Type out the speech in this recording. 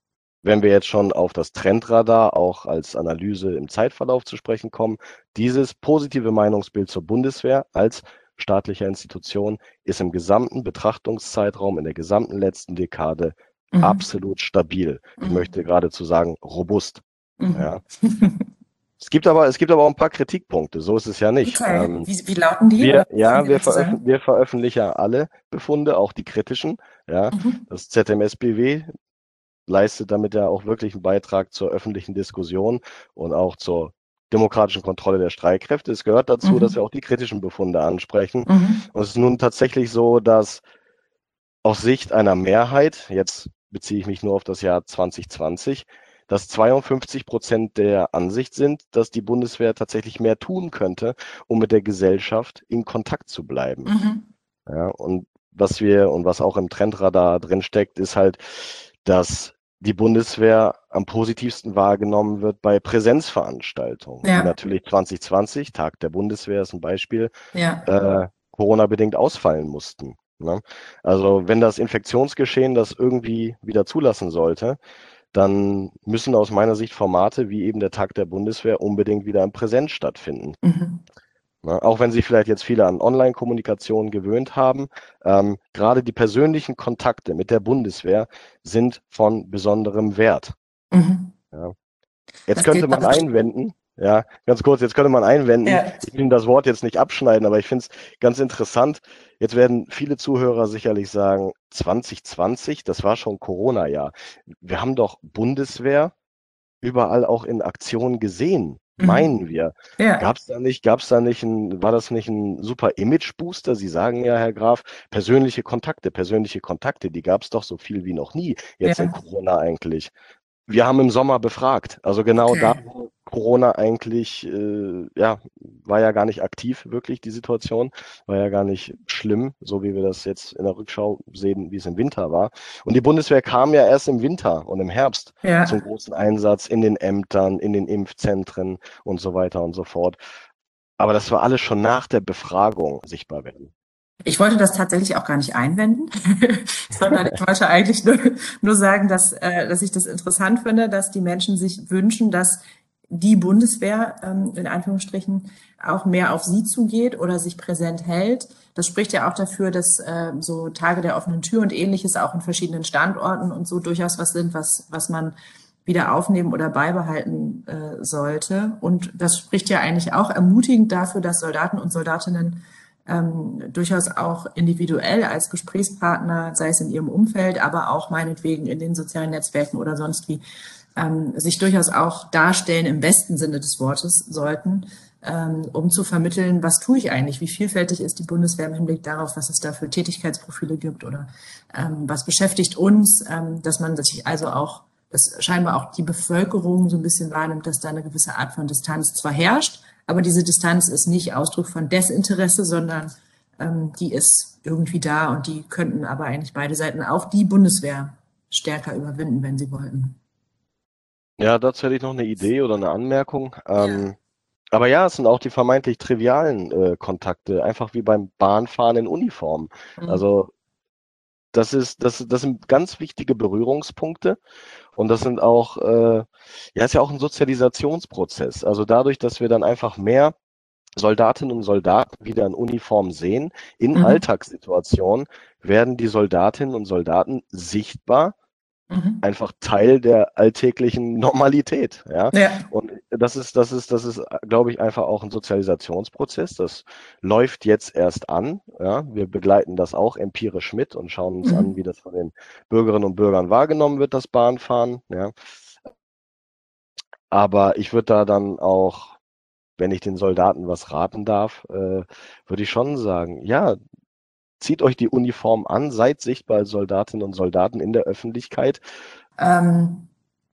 wenn wir jetzt schon auf das Trendradar auch als Analyse im Zeitverlauf zu sprechen kommen, dieses positive Meinungsbild zur Bundeswehr als staatlicher Institution ist im gesamten Betrachtungszeitraum, in der gesamten letzten Dekade mhm. absolut stabil. Ich mhm. möchte geradezu sagen, robust. Mhm. Ja. Es gibt aber, es gibt aber auch ein paar Kritikpunkte. So ist es ja nicht. Okay. Ähm, wie, wie, lauten die? Wir, ja, wir, veröf wir, veröffentlichen ja alle Befunde, auch die kritischen. Ja, mhm. das ZMSBW leistet damit ja auch wirklich einen Beitrag zur öffentlichen Diskussion und auch zur demokratischen Kontrolle der Streitkräfte. Es gehört dazu, mhm. dass wir auch die kritischen Befunde ansprechen. Mhm. Und es ist nun tatsächlich so, dass aus Sicht einer Mehrheit, jetzt beziehe ich mich nur auf das Jahr 2020, dass 52 Prozent der Ansicht sind, dass die Bundeswehr tatsächlich mehr tun könnte, um mit der Gesellschaft in Kontakt zu bleiben. Mhm. Ja, und was wir und was auch im Trendradar drin steckt, ist halt, dass die Bundeswehr am positivsten wahrgenommen wird bei Präsenzveranstaltungen. Ja. natürlich 2020, Tag der Bundeswehr ist ein Beispiel, ja. äh, Corona-bedingt ausfallen mussten. Ne? Also wenn das Infektionsgeschehen das irgendwie wieder zulassen sollte, dann müssen aus meiner Sicht Formate wie eben der Tag der Bundeswehr unbedingt wieder im Präsenz stattfinden. Mhm. Na, auch wenn sich vielleicht jetzt viele an Online-Kommunikation gewöhnt haben, ähm, gerade die persönlichen Kontakte mit der Bundeswehr sind von besonderem Wert. Mhm. Ja. Jetzt das könnte man einwenden, ja, ganz kurz, jetzt könnte man einwenden, ja. ich will das Wort jetzt nicht abschneiden, aber ich finde es ganz interessant. Jetzt werden viele Zuhörer sicherlich sagen, 2020, das war schon Corona-Jahr. Wir haben doch Bundeswehr überall auch in Aktion gesehen. Mhm. Meinen wir. Ja. Gab es da nicht, gab es da nicht ein, war das nicht ein super Image-Booster? Sie sagen ja, Herr Graf, persönliche Kontakte, persönliche Kontakte, die gab es doch so viel wie noch nie jetzt ja. in Corona eigentlich. Wir haben im Sommer befragt, also genau okay. da, wo Corona eigentlich, äh, ja, war ja gar nicht aktiv, wirklich die Situation, war ja gar nicht schlimm, so wie wir das jetzt in der Rückschau sehen, wie es im Winter war. Und die Bundeswehr kam ja erst im Winter und im Herbst ja. zum großen Einsatz in den Ämtern, in den Impfzentren und so weiter und so fort. Aber das war alles schon nach der Befragung sichtbar werden. Ich wollte das tatsächlich auch gar nicht einwenden, sondern ich wollte eigentlich nur, nur sagen, dass, äh, dass ich das interessant finde, dass die Menschen sich wünschen, dass die Bundeswehr ähm, in Anführungsstrichen auch mehr auf sie zugeht oder sich präsent hält. Das spricht ja auch dafür, dass äh, so Tage der offenen Tür und ähnliches auch in verschiedenen Standorten und so durchaus was sind, was, was man wieder aufnehmen oder beibehalten äh, sollte. Und das spricht ja eigentlich auch ermutigend dafür, dass Soldaten und Soldatinnen ähm, durchaus auch individuell als Gesprächspartner, sei es in ihrem Umfeld, aber auch meinetwegen in den sozialen Netzwerken oder sonst wie, ähm, sich durchaus auch darstellen im besten Sinne des Wortes sollten, ähm, um zu vermitteln, was tue ich eigentlich, wie vielfältig ist die Bundeswehr im Hinblick darauf, was es da für Tätigkeitsprofile gibt oder ähm, was beschäftigt uns, ähm, dass man sich also auch, dass scheinbar auch die Bevölkerung so ein bisschen wahrnimmt, dass da eine gewisse Art von Distanz zwar herrscht, aber diese Distanz ist nicht Ausdruck von Desinteresse, sondern ähm, die ist irgendwie da und die könnten aber eigentlich beide Seiten, auch die Bundeswehr, stärker überwinden, wenn sie wollten. Ja, dazu hätte ich noch eine Idee oder eine Anmerkung. Ähm, ja. Aber ja, es sind auch die vermeintlich trivialen äh, Kontakte, einfach wie beim Bahnfahren in Uniform. Mhm. Also das ist, das, das sind ganz wichtige Berührungspunkte und das sind auch, äh, ja, ist ja auch ein Sozialisationsprozess. Also dadurch, dass wir dann einfach mehr Soldatinnen und Soldaten wieder in Uniform sehen, in mhm. Alltagssituationen werden die Soldatinnen und Soldaten sichtbar mhm. einfach Teil der alltäglichen Normalität. Ja? ja? Und das ist, das ist, das ist, glaube ich, einfach auch ein Sozialisationsprozess. Das läuft jetzt erst an. Ja? Wir begleiten das auch empirisch mit und schauen uns mhm. an, wie das von den Bürgerinnen und Bürgern wahrgenommen wird, das Bahnfahren. Ja? Aber ich würde da dann auch wenn ich den Soldaten was raten darf, äh, würde ich schon sagen, ja, zieht euch die Uniform an, seid sichtbar als Soldatinnen und Soldaten in der Öffentlichkeit. Ähm,